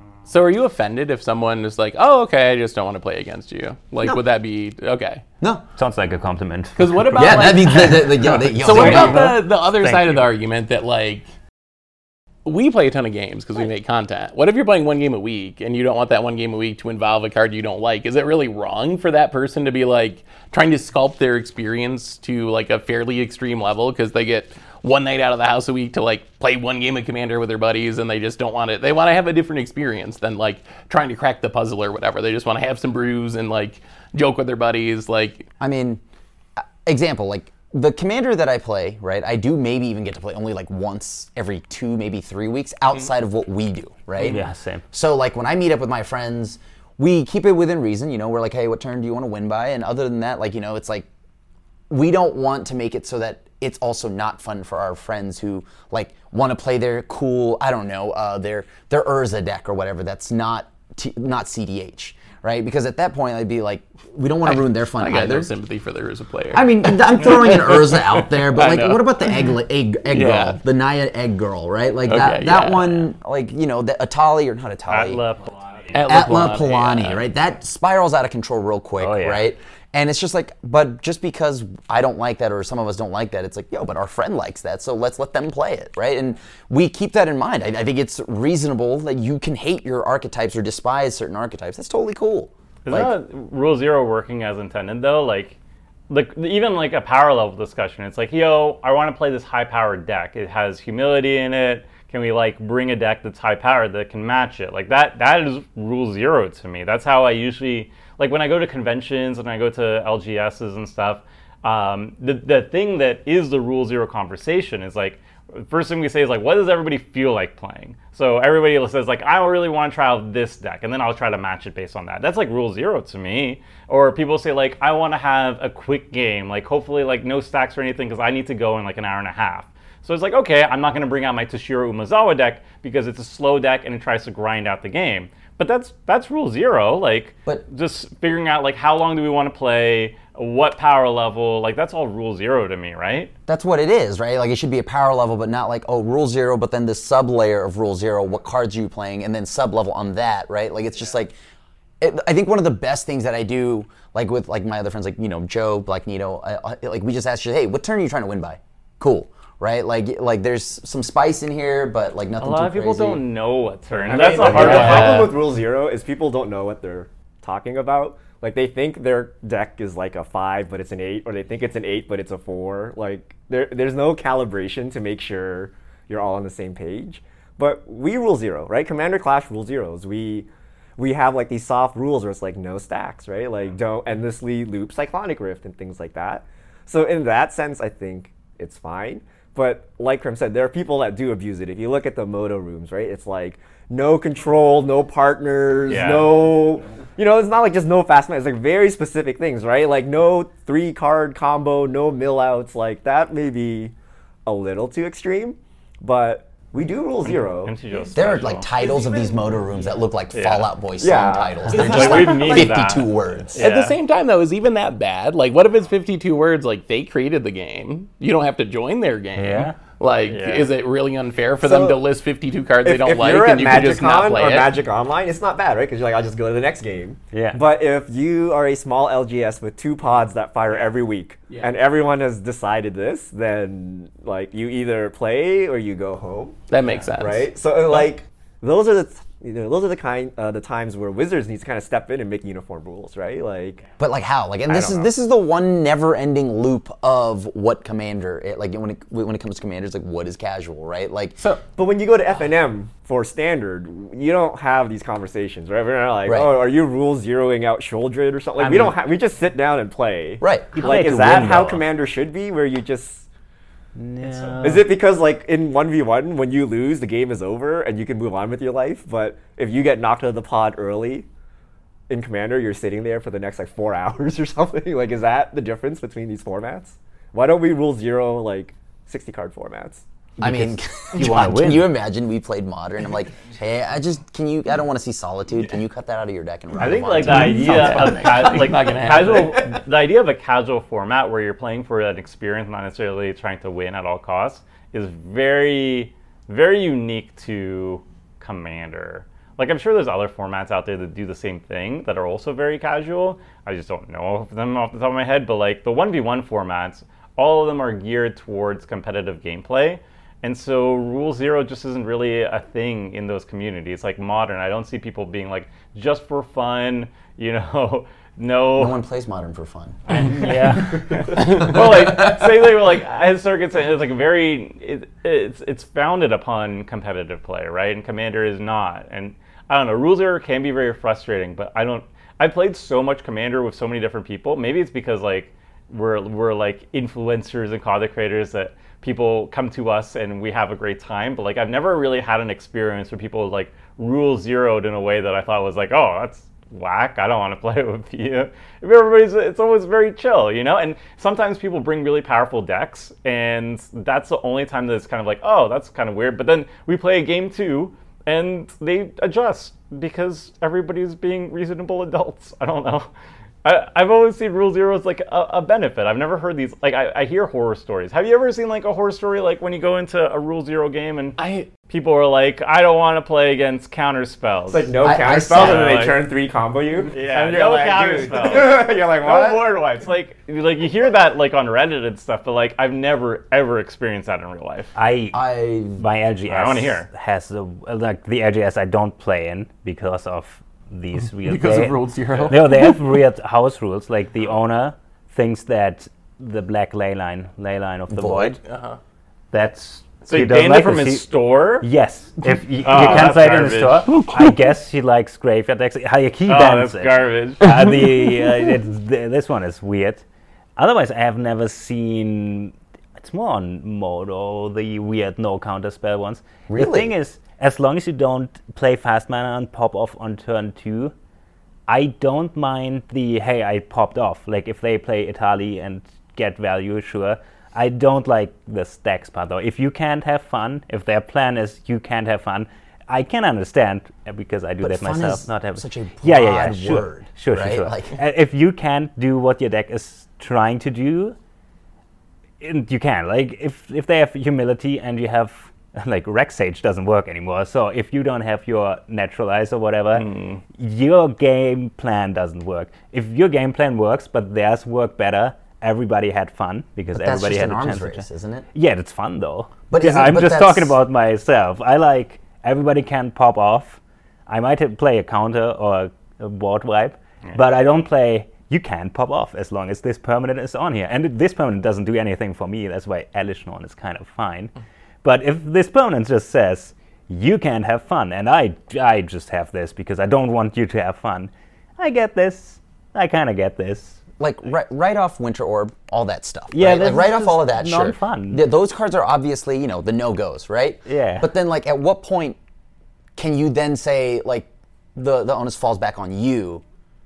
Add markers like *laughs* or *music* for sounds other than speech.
So are you offended if someone is like, "Oh, okay, I just don't want to play against you"? Like, would that be okay? No. Sounds like a compliment. Because what *laughs* about Yeah, like, that means the, the, the, yo, the, yo, *laughs* so what about the, the other Thank side of the argument that like we play a ton of games because we make content. What if you're playing one game a week and you don't want that one game a week to involve a card you don't like? Is it really wrong for that person to be like trying to sculpt their experience to like a fairly extreme level because they get one night out of the house a week to like play one game of commander with their buddies and they just don't want it they want to have a different experience than like trying to crack the puzzle or whatever they just want to have some brews and like joke with their buddies like I mean, example, like the commander that I play, right? I do maybe even get to play only like once every two, maybe three weeks outside of what we do, right? Yeah, same. So like when I meet up with my friends, we keep it within reason. You know, we're like, hey, what turn do you want to win by? And other than that, like you know, it's like we don't want to make it so that it's also not fun for our friends who like want to play their cool, I don't know, uh, their their Urza deck or whatever. That's not t- not CDH, right? Because at that point, I'd be like, we don't want to ruin their fun *laughs* i got either. no sympathy for there as a player I mean, I'm throwing an Urza *laughs* out there, but I like, know. what about the egg egg, egg Yeah. girl, the Naya egg girl, right? Like that Okay, that yeah, one, like you know, the Atali or not Atali, Atla Palani. Atla Polani, Palani, yeah. right? That spirals out of control real quick, Oh, yeah. right? And it's just like, but just because I don't like that or some of us don't like that, it's like, yo, but our friend likes that, so let's let them play it, right? And we keep that in mind. I, I think it's reasonable that you can hate your archetypes or despise certain archetypes. That's totally cool. Is Like- that Rule Zero working as intended though? Like, like even like a power level discussion. It's like, yo, I want to play this high powered deck. It has humility in it. Can we like bring a deck that's high powered that can match it? Like that. That is Rule Zero to me. That's how I usually like when I go to conventions and I go to LGSs and stuff. Um, the the thing that is the Rule Zero conversation is like first thing we say is like, what does everybody feel like playing? So everybody says like, I don't really want to try out this deck, and then I'll try to match it based on that. That's like rule zero to me. Or people say like, I want to have a quick game, like hopefully like no stacks or anything, because I need to go in like an hour and a half. So it's like, okay, I'm not going to bring out my Toshiro Umezawa deck because it's a slow deck and it tries to grind out the game. But that's that's rule zero. Like, But- just figuring out like how long do we want to play, what power level, like that's all rule zero to me, right? That's what it is, right? Like it should be a power level, but not like oh rule zero, but then this sub layer of rule zero. What cards are you playing, and then sub level on that, right? Like it's just like it, I think one of the best things that I do, like with like my other friends, like you know Joe, Black Nito, I, I, like we just ask you, hey, what turn are you trying to win by? Cool, right? Like like there's some spice in here, but like nothing A lot too of people crazy. don't know what turn. I That's mean, a hard the one. problem with Rule Zero is people don't know what they're talking about. Like they think their deck is like a five, but it's an eight, or they think it's an eight, but it's a four. Like there, there's no calibration to make sure you're all on the same page. But we rule zero, right? Commander Clash rule zeros. We we have like these soft rules where it's like no stacks, right? Like don't endlessly loop Cyclonic Rift and things like that. So in that sense, I think it's fine. But like Krim said, there are people that do abuse it. If you look at the Modo rooms, right, it's like no control, no partners, Yeah. no, you know, it's not like just no fast man. It's like very specific things, right? Like no three card combo, no mill outs. Like that may be a little too extreme, but we do rule zero. MTGO There are like titles of these motor rooms that look like Yeah. Fall Out Boy song Yeah. titles. They're just we've like 52 that. words. At the same time, though, is even that bad? Like, what if it's 52 words? Like, they created the game. You don't have to join their game. Yeah. Like, Yeah. is it really unfair for So, them to list 52 cards they don't if like you're and at you can just not MagicCon play or it? Magic Online, it's not bad, right? Because you're like, I'll just go to the next game. Yeah. But if you are a small LGS with two pods that fire every week, Yeah. and everyone has decided this, then like you either play or you go home, that makes sense. right? So like those are the th- you know those are the kind uh, the times where Wizards need to kind of step in and make uniform rules, right? Like But like how? Like, and this is know. this is the one never-ending loop of what commander. It, like when it when it comes to commanders, like what is casual, right? Like So, But when you go to FNM for standard, you don't have these conversations, right? We're not like, Right. oh, are you rule zeroing out Sheoldred or something? Like, I we mean- don't have. We just sit down and play. Right. Like, is that win, how. Commander should be? Where you just No. is it because like in one v one when you lose the game is over and you can move on with your life, but if you get knocked out of the pod early. In Commander, you're sitting there for the next like four *laughs* hours or something. Like, is that the difference between these formats? Why don't we rule zero like sixty card formats? I mean, *laughs* you wanna win. can you imagine we played modern? I'm like, *laughs* hey, I just can you? I don't want to see solitude. Can you cut that out of your deck and run I think like the onto- idea of ca- *laughs* like casual, the idea of a casual format where you're playing for an experience, not necessarily trying to win at all costs, is very, very unique to Commander. Like I'm sure there's other formats out there that do the same thing that are also very casual. I just don't know of them off the top of my head. But like the one v one formats, all of them are geared towards competitive gameplay. And so Rule Zero just isn't really a thing in those communities. Like modern, I don't see people being like just for fun, *laughs* you know, no. no one plays modern for fun. *laughs* yeah. *laughs* well, like say they were like as circuits, it's like very it, it's it's founded upon competitive play, right? And Commander is not. And I don't know, Rule Zero can be very frustrating, but I don't. I played so much Commander with so many different people. Maybe it's because like we're we're like influencers and content creators that people come to us and we have a great time. But like I've never really had an experience where people like rule zeroed in a way that I thought was like, oh, that's whack. I don't want to *laughs* play with you. Everybody's, it's always very chill, you know. And sometimes people bring really powerful decks, and that's the only time that it's kind of like, oh, that's kind of weird. But then we play a game too, and they adjust because everybody's being reasonable adults. I don't know. I, I've always seen Rule Zero as like a, a benefit. I've never heard these. Like I, I hear horror stories. Have you ever seen like a horror story like when you go into a Rule Zero game and I people are like, I don't want to play against counter spells. It's like no I- I counter saw spells, and then that. they turn three combo you. Yeah, and you're no like, counter dude. spells. *laughs* you're like, No what? board wipes. Like, like you hear that like on Reddit and stuff, but like I've never ever experienced that in real life. I I my LGS I wanna hear. has the like the LGS I don't play in because of these *laughs* weird because they- of Rule Zero. No, they have *laughs* weird house rules. Like the owner thinks that the black ley line, ley line of the void, Void. Uh-huh. that's So he you doesn't gained like it from it. his He- store. Yes, *laughs* if you, you Oh, can that's play it in the store. I guess he likes graveyard decks. How he Oh, bans that's it. garbage. uh, the, uh, it's, th- this one is weird. Otherwise, I have never seen. It's more on Modo, the weird no counter spell ones. The thing is, as long as you don't play fast mana and pop off on turn two, I don't mind the hey, I popped off. Like if they play Italy and get value, sure. I don't like the stacks part though. If you can't have fun, if their plan is you can't have fun, I can understand uh, because I do But that myself. Not have such a yeah, yeah, yeah, sure, word, sure, sure, right? sure. Like- Uh, if you can't do what your deck is trying to do, you can. Like if if they have humility and you have *laughs* like Rec Sage doesn't work anymore. So if you don't have your naturalize or whatever, Hmm. your game plan doesn't work. If your game plan works, but theirs work better, everybody had fun because that's everybody had a chance. race, isn't it? Yeah, it's fun though. But Yeah, I'm but just talking about myself. I like everybody can pop off. I might play a counter or a board wipe, but I don't play. You can pop off as long as this permanent is on here, and this permanent doesn't do anything for me. That's why Elesh Norn is kind of fine. Mm. But if this permanent just says you can't have fun, and I I just have this because I don't want you to have fun, I get this. I kind of get this. like right, right off Winter Orb, all that stuff. Yeah, right? like right off all of that. Sure. Th- those cards are obviously you know the no goes, right? Yeah. But then like at what point can you then say like the the onus falls back on you